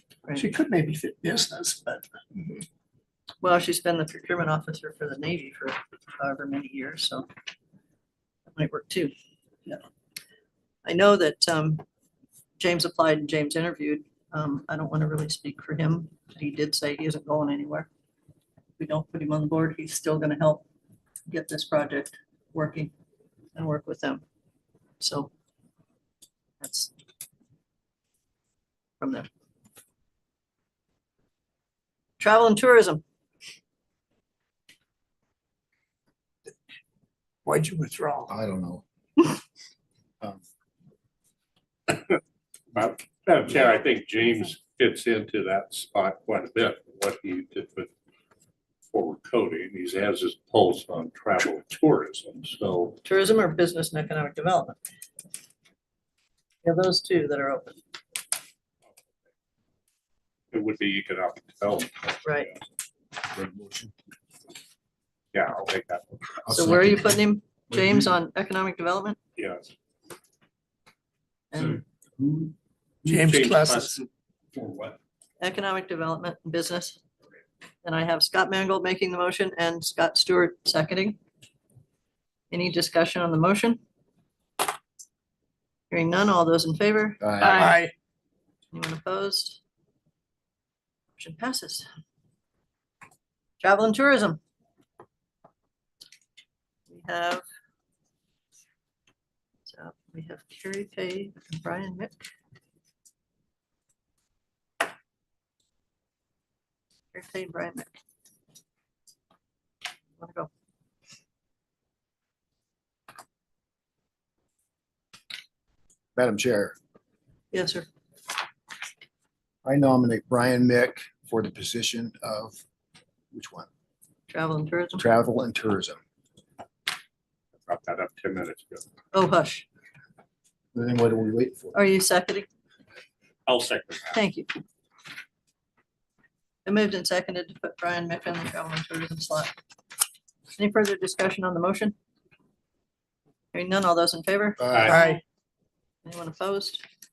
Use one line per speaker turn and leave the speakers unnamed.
Right.
She could maybe fit business, but
Well, she's been the procurement officer for the Navy for however many years, so that might work too.
Yeah.
I know that um, James applied and James interviewed. Um, I don't want to really speak for him. He did say he isn't going anywhere. If we don't put him on the board, he's still going to help get this project working and work with them. So that's from them. Travel and tourism.
why'd you withdraw?
I don't know.
Madam Madam Chair, I think James fits into that spot quite a bit, what he did with forward coding. He has his pulse on travel and tourism, so
tourism or business and economic development. Yeah, those two that are open,
it would be economic development.
right?
Yeah, I'll take that one.
So where are you putting him? James on economic development
Yeah.
and
Who?
James Classes,
Classes For what?
economic development and business. And I have Scott Mangold making the motion and Scott Stewart seconding. Any discussion on the motion? Hearing none, all those in favor?
Aye.
aye,
Anyone opposed? Motion passes. Travel and tourism. We have. So we have Carrie Pay and Brian Mick. Carrie Pay and Brian Mick. Want to go?
Madam Chair,
Yes, sir.
I nominate Brian Mick for the position of, which one?
Travel and tourism.
Travel and Tourism.
Brought that up ten minutes ago.
Oh, hush.
Then what are we waiting for?
Are you seconding?
I'll second that.
Thank you. I moved and seconded to put Brian Mick on the travel and tourism slot. Any further discussion on the motion? Hearing none, all those in favor?
Aye.
aye,
Anyone opposed?